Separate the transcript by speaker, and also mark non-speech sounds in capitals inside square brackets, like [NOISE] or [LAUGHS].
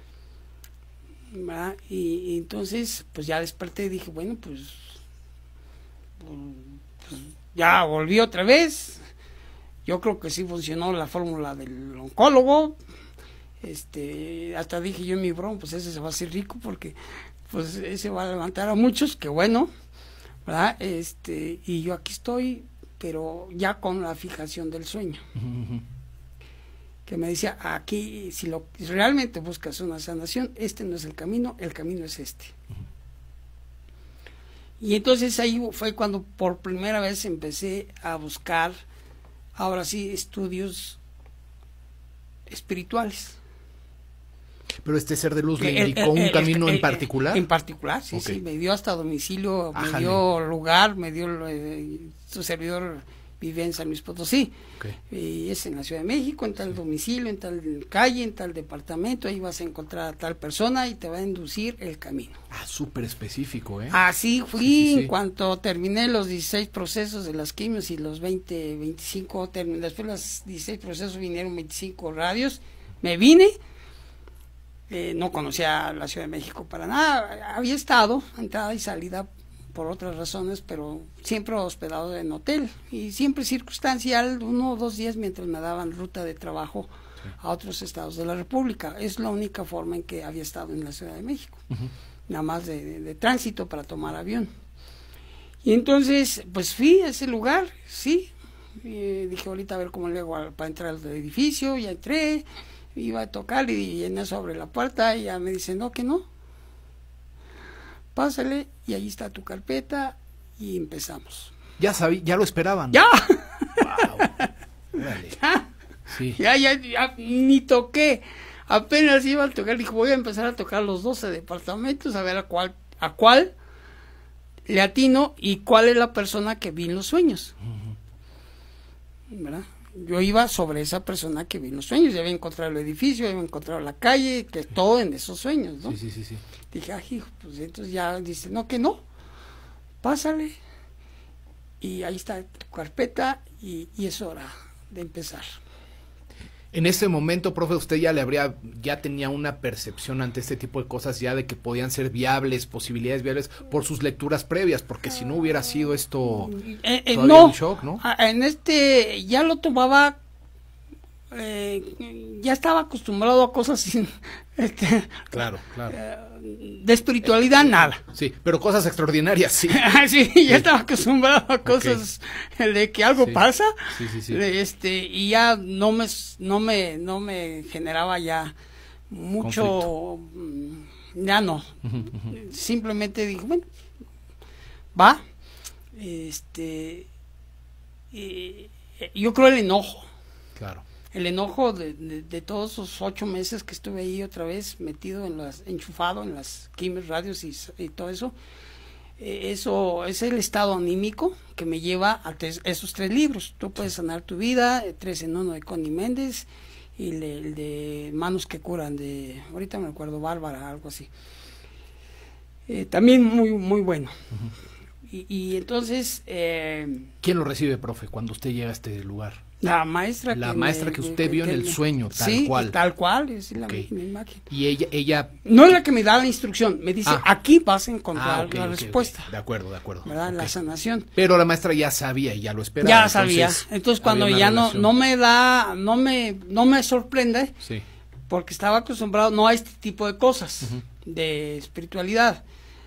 Speaker 1: Y, entonces, pues ya desperté y dije, bueno, pues, pues, ya volví otra vez. Yo creo que sí funcionó la fórmula del oncólogo. Este, hasta dije yo en mi bron, pues ese se va a hacer rico porque pues ese va a levantar a muchos, que bueno. Este, y yo aquí estoy, pero ya con la fijación del sueño que me decía, aquí, si, lo, realmente buscas una sanación, este no es el camino, el camino es este. Y entonces ahí fue cuando por primera vez empecé a buscar, ahora sí, estudios espirituales.
Speaker 2: Pero este ser de luz le indicó un camino en particular.
Speaker 1: En particular, sí, sí, me dio hasta domicilio, me dio lugar, me dio eh, su servidor vive en San Luis Potosí. Y es en la Ciudad de México, en tal domicilio, en tal calle, en tal departamento, ahí vas a encontrar a tal persona y te va a inducir el camino.
Speaker 2: Ah, súper específico, ¿eh?
Speaker 1: Así fui, en cuanto terminé los 16 procesos de las quimios y los 20, 25, después de los 16 procesos vinieron 25 radios, me vine, eh, no conocía la Ciudad de México para nada, había estado, entrada y salida por otras razones, pero siempre hospedado en hotel. Y siempre circunstancial, uno o dos días mientras me daban ruta de trabajo a otros estados de la República. Es la única forma en que había estado en la Ciudad de México, nada más de, tránsito para tomar avión. Y entonces, pues fui a ese lugar, sí, dije ahorita a ver cómo le hago para entrar al edificio, ya entré, iba a tocar y en sobre la puerta y ya me dice, no, que no, pásale y ahí está tu carpeta y empezamos.
Speaker 2: Ya sabí, ya lo esperaban.
Speaker 1: Ya. [LAUGHS] Ya, ya, ya, ni toqué. Apenas iba a tocar, dijo, voy a empezar a tocar los 12 departamentos, a ver a cuál, a cuál le atino y cuál es la persona que vi en los sueños. ¿Verdad? Yo iba sobre esa persona que vi en los sueños, ya había encontrado el edificio, ya había encontrado la calle, que todo en esos sueños, ¿no?
Speaker 2: Sí, sí, sí.
Speaker 1: Dije, ah, hijo, pues entonces ya dice, no, que no, pásale. Y ahí está tu carpeta y, es hora de empezar.
Speaker 2: En ese momento, profe, usted ya le habría, ya tenía una percepción ante este tipo de cosas ya de que podían ser viables, posibilidades viables por sus lecturas previas, porque si no hubiera sido esto
Speaker 1: eh, eh, no, shock, ¿no? Ah, en este ya lo tomaba eh, ya estaba acostumbrado a cosas sin [LAUGHS] este,
Speaker 2: claro claro.
Speaker 1: eh, de espiritualidad nada.
Speaker 2: sí pero cosas extraordinarias sí. [LAUGHS]
Speaker 1: Sí ya estaba acostumbrado a cosas de que algo pasa sí, sí, este y ya no me no me no me generaba ya mucho ya no. Simplemente dije bueno va este yo creo el enojo
Speaker 2: claro
Speaker 1: el enojo de, de, todos esos ocho meses que estuve ahí otra vez metido en las, enchufado en las quimios, radios y, todo eso, eh, eso es el estado anímico que me lleva a esos tres libros. Tú puedes sanar tu vida, eh, tres en uno de Connie Méndez y el de Manos que curan de, ahorita me acuerdo, Bárbara, algo así. Eh, también muy, muy bueno. Y, y, entonces...
Speaker 2: ¿Quién lo recibe, profe, cuando usted llega a este lugar?
Speaker 1: La maestra
Speaker 2: la que maestra que usted vio en el sueño, tal
Speaker 1: sí,
Speaker 2: cual.
Speaker 1: tal cual, es la imagen.
Speaker 2: Y ella, ella...
Speaker 1: No es la que me da la instrucción, me dice, ah. aquí vas a encontrar ah, la respuesta.
Speaker 2: De acuerdo, de acuerdo.
Speaker 1: ¿verdad? La sanación.
Speaker 2: Pero la maestra ya sabía y ya lo esperaba.
Speaker 1: Ya sabía. Entonces cuando ya no, no me da, no me, no me sorprende, sí. porque estaba acostumbrado no a este tipo de cosas, de espiritualidad.